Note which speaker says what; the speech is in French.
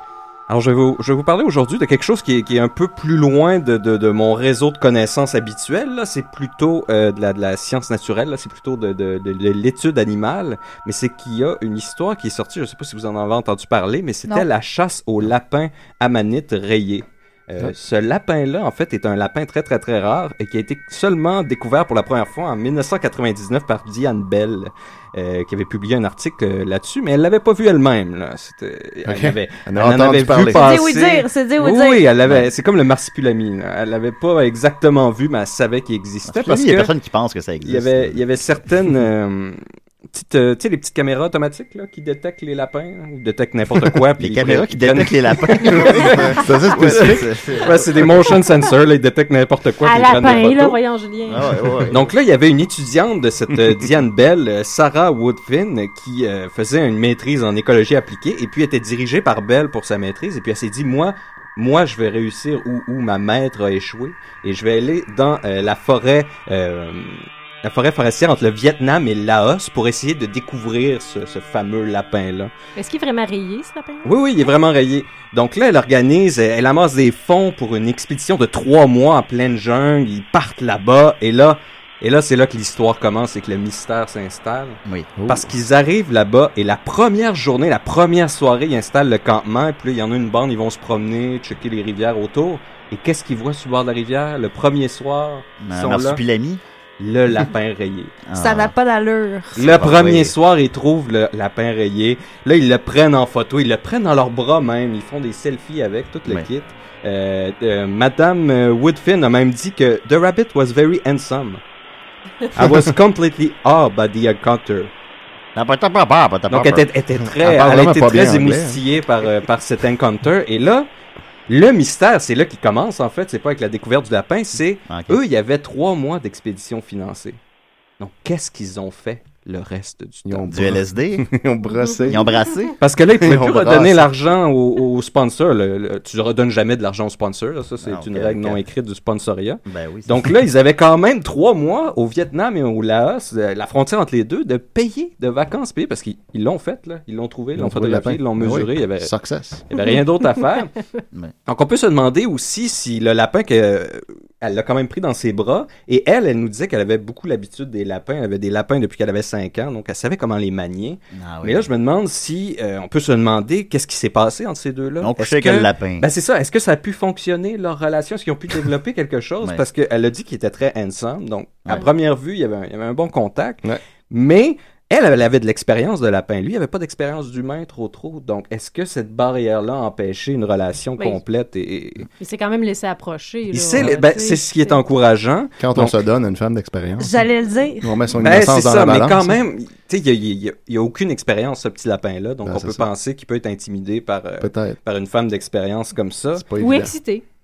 Speaker 1: Alors, je vais vous, je vais vous parler aujourd'hui de quelque chose qui est, qui est un peu plus loin de, de, de mon réseau de connaissances habituelles. là. C'est plutôt euh, de, la, de la science naturelle, là. c'est plutôt de, de, de, de l'étude animale. Mais c'est qu'il y a une histoire qui est sortie, je ne sais pas si vous en avez entendu parler, mais c'était
Speaker 2: Non.
Speaker 1: la chasse au lapin amanite rayé. Euh, Ce lapin-là, en fait, est un lapin très, très, très rare et qui a été seulement découvert pour la première fois en 1999 par Diane Bell, euh, qui avait publié un article euh, là-dessus, mais elle l'avait pas vu elle-même. là. C'était-
Speaker 3: Ok.
Speaker 1: Elle, avait,
Speaker 3: Elle a entendu parler. C'est
Speaker 1: passer.
Speaker 2: dire oui dire, c'est dire oui
Speaker 1: oui,
Speaker 2: dire.
Speaker 1: oui, elle avait.
Speaker 2: Ouais.
Speaker 1: C'est comme le marsupilami. là. Elle l'avait pas exactement vu, mais elle savait qu'il existait.
Speaker 4: Marsupilami,
Speaker 1: Parce
Speaker 4: il y a
Speaker 1: que
Speaker 4: personne qui pense que ça existe.
Speaker 1: Il y avait, il y avait certaines. euh, petites, euh, tu sais, les petites caméras automatiques là, qui détectent les lapins, là, ou détectent n'importe quoi. puis
Speaker 4: Les
Speaker 1: ils
Speaker 4: caméras
Speaker 1: prennent-
Speaker 4: qui
Speaker 1: ils prennent-
Speaker 4: détectent les lapins.
Speaker 1: C'est assez spécifique. Ouais, c'est des motion sensors, là, ils détectent n'importe quoi.
Speaker 5: À
Speaker 1: puis ils prennent des
Speaker 5: lapin, là,
Speaker 1: photos.
Speaker 5: voyons, Julien.
Speaker 4: Ah ouais, ouais, ouais.
Speaker 1: Donc là, il y avait une étudiante de cette euh, Diane Bell, euh, Sarah Woodfin, euh, qui euh, faisait une maîtrise en écologie appliquée et puis était dirigée par Bell pour sa maîtrise. Et puis elle s'est dit, moi, moi, je vais réussir où, où ma maître a échoué et je vais aller dans euh, la forêt. euh, la forêt forestière entre le Vietnam et le Laos pour essayer de découvrir ce, ce fameux lapin-là.
Speaker 5: Est-ce qu'il est vraiment rayé, ce lapin?
Speaker 1: Oui, oui, il est vraiment rayé. Donc là, elle organise, elle, elle amasse des fonds pour une expédition de trois mois en pleine jungle. Ils partent là-bas et là, et là, c'est là que l'histoire commence et que le mystère s'installe.
Speaker 4: Oui.
Speaker 1: Parce qu'ils arrivent là-bas et la première journée, la première soirée, ils installent le campement. Et puis là, il y en a une bande, ils vont se promener, checker les rivières autour. Et qu'est-ce qu'ils voient sur le bord de la rivière le premier soir ils
Speaker 4: Ben, Un
Speaker 1: sont là.
Speaker 4: marsupilami?
Speaker 1: Le lapin rayé.
Speaker 3: Ah.
Speaker 2: Ça n'a pas d'allure.
Speaker 1: Le premier soir, ils trouvent le lapin rayé. Là, ils le prennent en photo, ils le prennent dans leurs bras même. Ils font des selfies avec tout le
Speaker 4: Ouais.
Speaker 1: kit. Euh, euh, Madame euh, Woodfin a même dit que The rabbit was very handsome. I was completely awed by the encounter. Donc, elle était, était très,
Speaker 4: Elle parle
Speaker 1: elle a
Speaker 4: vraiment
Speaker 1: été
Speaker 4: pas bien
Speaker 1: très
Speaker 4: anglais, hein.
Speaker 1: émoustillée par, euh, par cet encounter. Et là, le mystère, c'est là qui commence en fait. C'est pas avec la découverte du lapin, c'est eux, il y avait trois mois d'expédition financée. Donc, qu'est-ce qu'ils ont fait le reste du temps?
Speaker 4: Du LSD.
Speaker 3: Ils ont brassé.
Speaker 4: Ils ont brassé.
Speaker 1: Parce que là, ils pouvaient
Speaker 4: Ils ont
Speaker 1: plus
Speaker 4: brassé.
Speaker 1: redonner l'argent aux au sponsors. Le- le- tu ne redonnes jamais de l'argent aux sponsors. là. Ça, c'est
Speaker 4: Ah,
Speaker 1: une
Speaker 4: ok,
Speaker 1: règle
Speaker 4: ok.
Speaker 1: non écrite du sponsoria.
Speaker 4: Ben oui, c'est
Speaker 1: Donc
Speaker 4: ça.
Speaker 1: là, ils avaient quand même trois mois au Vietnam et au Laos, euh, la frontière entre les deux, de payer, de vacances payées, parce qu'ils ils l'ont fait. Là. Ils l'ont trouvé, ils l'ont
Speaker 3: trouvé le
Speaker 1: photographié, ils l'ont
Speaker 3: lapin. Ben
Speaker 1: mesuré.
Speaker 3: Oui.
Speaker 1: Il y avait,
Speaker 3: Success. Ben,
Speaker 1: il y avait rien d'autre à faire.
Speaker 6: Ben.
Speaker 1: Donc, on peut se demander aussi si le lapin que euh, elle l'a quand même pris dans ses bras et elle, elle nous disait qu'elle avait beaucoup l'habitude des lapins. Elle avait des lapins depuis qu'elle avait 5 ans, donc elle savait comment les manier.
Speaker 4: Ah oui.
Speaker 1: Mais là, je me demande si euh, on peut se demander qu'est-ce qui s'est passé entre ces deux-là.
Speaker 4: Ils ont
Speaker 1: Est-ce
Speaker 4: couché avec le lapin.
Speaker 1: Ben, c'est ça. Est-ce que ça a pu fonctionner leur relation Est-ce qu'ils ont pu développer quelque chose
Speaker 4: Ouais.
Speaker 1: Parce qu'elle a dit qu'ils étaient très ensemble. Donc, à
Speaker 4: Ouais.
Speaker 1: première vue, il y avait un, il y avait un bon contact. Mais elle, elle avait de l'expérience de lapin. Lui, il avait pas d'expérience d'humain trop trop. Donc, est-ce que cette barrière-là a empêché une relation
Speaker 5: Ben,
Speaker 1: complète et... et-
Speaker 5: Il s'est quand même laissé approcher. là.
Speaker 1: Il sait,
Speaker 5: Euh,
Speaker 1: ben,
Speaker 5: tu sais,
Speaker 1: c'est ce qui est encourageant.
Speaker 3: Quand on
Speaker 1: Donc,
Speaker 3: se donne à une femme d'expérience.
Speaker 2: J'allais le dire.
Speaker 3: On met son
Speaker 1: ben,
Speaker 3: innocence
Speaker 1: c'est
Speaker 3: dans
Speaker 1: ça,
Speaker 3: la
Speaker 1: mais
Speaker 3: balance.
Speaker 1: quand même, tu sais, il y a- il y a, il y a aucune expérience, ce petit lapin-là, donc
Speaker 3: Ben,
Speaker 1: on
Speaker 3: c'est
Speaker 1: peut
Speaker 3: ça.
Speaker 1: penser qu'il peut être intimidé par, euh,
Speaker 3: Peut-être.
Speaker 1: par une femme d'expérience comme ça.
Speaker 5: Ou excité.